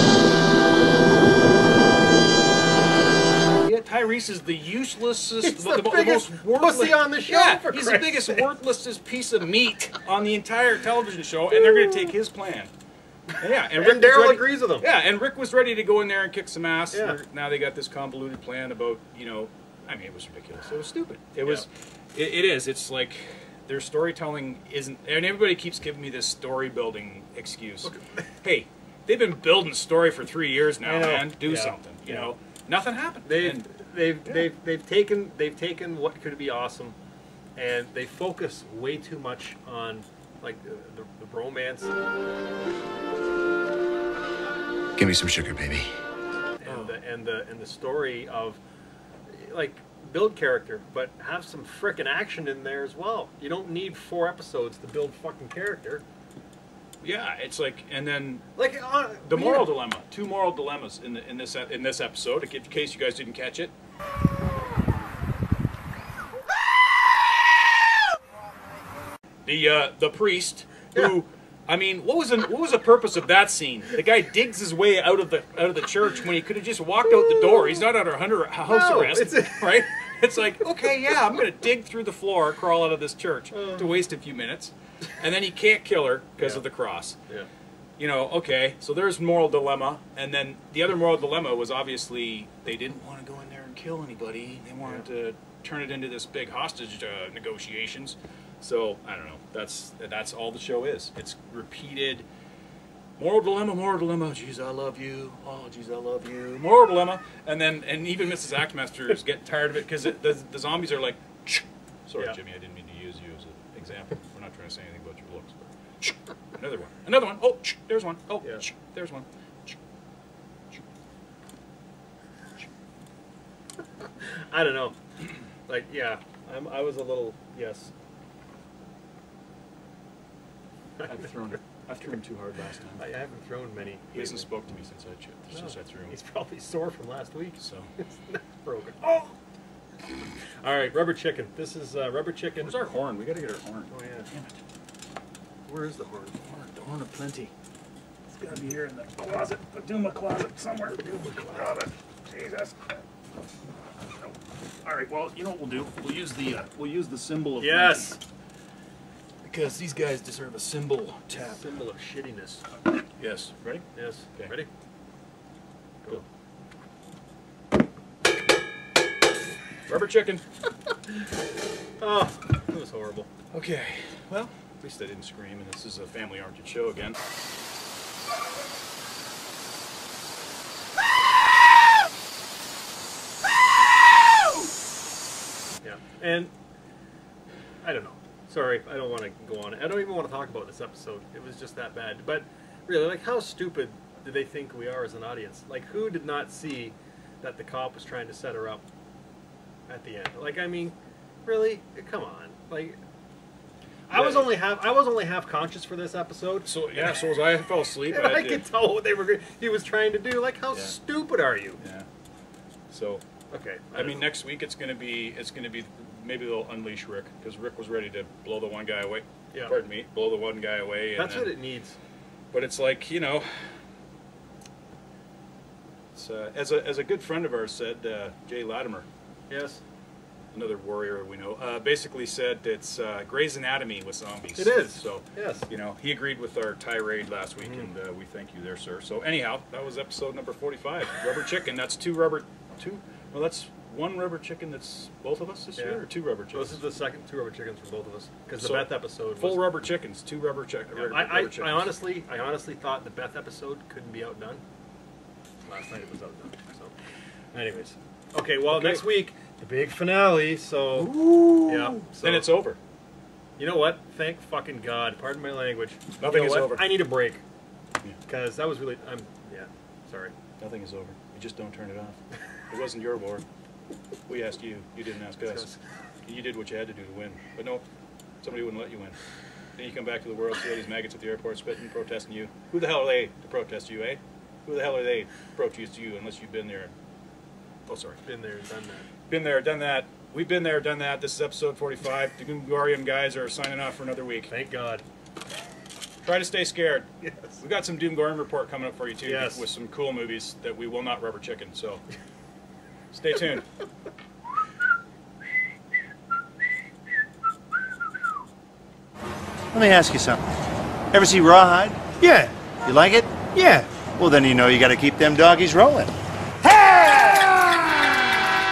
Yeah, Tyrese is the uselessest, He's the, the the biggest most worthless pussy on the show, Yeah, for he's the biggest sake. worthlessest piece of meat on the entire television show, and they're going to take his plan. Yeah, and, Rick And Daryl agrees with him. Yeah, and Rick was ready to go in there and kick some ass. Yeah. Now they got this convoluted plan about you know, I mean, it was ridiculous. It was stupid. It was, it, it is. It's like their storytelling isn't, and everybody keeps giving me this story building excuse. hey, they've been building story for three years now, man. Do Yeah. something. You Yeah. know, nothing happened. They've And- they've yeah. they've they've taken they've taken what could be awesome, and they focus way too much on like the, the, the bromance Give me some sugar, baby. and the and the and the story of like build character, but have some frickin' action in there as well. You don't need four episodes to build fucking character. yeah, it's like, and then Like uh, the yeah. moral dilemma. Two moral dilemmas in the, in this in this episode. In case you guys didn't catch it. The uh, the priest who. I mean, what was the, what was the purpose of that scene? The guy digs his way out of the out of the church when he could have just walked out the door. He's not under under house No, arrest, it's- right? It's like, okay, yeah, I'm gonna dig through the floor, crawl out of this church Uh. to waste a few minutes, and then he can't kill her because Yeah. of the cross Yeah. you know, okay, so there's moral dilemma, and then the other moral dilemma was obviously they didn't want to go in there and kill anybody. They wanted to turn it into this big hostage uh, negotiations. So I don't know. That's that's all the show is. It's repeated moral dilemma, moral dilemma. Jeez, I love you. Oh, jeez, I love you. Moral dilemma, and then and even Mrs. Axmaster is getting tired of it because the, the zombies are like. Sorry, Yeah. Jimmy, I didn't mean to use you as an example. We're not trying to say anything about your looks, but another one, another one. Oh, there's one. Oh, Yeah. there's one. I don't know. Like yeah, I'm, I was a little yes. I've thrown I've thrown him too hard last time. I haven't thrown many. He hasn't spoke to me since I ch- since I threw him. He's probably sore from last week. So it's neck's broken. Oh. All right, rubber chicken. This is uh, rubber chicken. where's our horn? We gotta get our horn. Oh yeah. Damn it. Where is the horn? Horn, the horn of plenty. It's gotta be here in the closet, the Duma closet somewhere. Duma closet. Jesus. All right. Well, you know what we'll do? We'll use the uh, we'll use the symbol of Yes. plenty. Because these guys deserve a symbol tap. Symbol of shittiness. Yes. Ready? Yes. Okay. Ready? Go. Rubber chicken. Oh, that was horrible. Okay. Well, at least I didn't scream, and this is a family oriented show again. Yeah. And I don't know. Sorry, I don't want to go on. I don't even want to talk about this episode. It was just that bad. But really, like, how stupid do they think we are as an audience? Like, who did not see that the cop was trying to set her up at the end? Like, I mean, really? Come on. Like, I was only half. I was only half conscious for this episode. So yeah, so as I fell asleep, And I I could tell what they were. He was trying to do. Like, how Yeah. stupid are you? Yeah. So Okay. I mean, next week it's going to be it's going to be maybe they'll unleash Rick because Rick was ready to blow the one guy away. Yeah. Pardon me, blow the one guy away. And that's then- what it needs. But it's like you know, it's, uh, as a as a good friend of ours said, uh, Jay Latimer, Yes. another warrior we know, uh, basically said it's uh, Grey's Anatomy with zombies. It is. So Yes. you know, he agreed with our tirade last week, Mm-hmm. and uh, we thank you there, sir. So anyhow, that was episode number forty-five. rubber chicken. That's two rubber, two. Well, that's one rubber chicken. That's both of us this Yeah. year, or two rubber So chickens. this is the second two rubber chickens for both of us because the So, Beth episode. Full was, rubber chickens, two rubber chick. Yeah, rubber, I, I, rubber chickens. I honestly, I honestly thought the Beth episode couldn't be outdone. last night it was outdone. So, anyways, okay. Well, next week the big finale. So yeah. So, Then it's over. You know what? Thank fucking God. Pardon my language. Nothing you know is what? over. I need a break Yeah. because that was really. I'm yeah. Sorry. Nothing is over. You just don't turn it off. It wasn't your war. We asked you. You didn't ask us. You did what you had to do to win. But no, somebody wouldn't let you win. Then you come back to the world, see all these maggots at the airport spitting, and protesting you. Who the hell are they to protest you, eh? Who the hell are they to protest you unless you've been there? Oh, sorry. Been there and done that. Been there, done that. We've been there, done that. This is episode 45. The Doomgorium guys are signing off for another week. Thank God. Try to stay scared. Yes. We got some Doomgorium report coming up for you too, Yes. with some cool movies that we will not rubber chicken. So, stay tuned. Let me ask you something. Ever see Rawhide? Yeah, You like it? yeah. Well, then you know you got to keep them doggies rolling.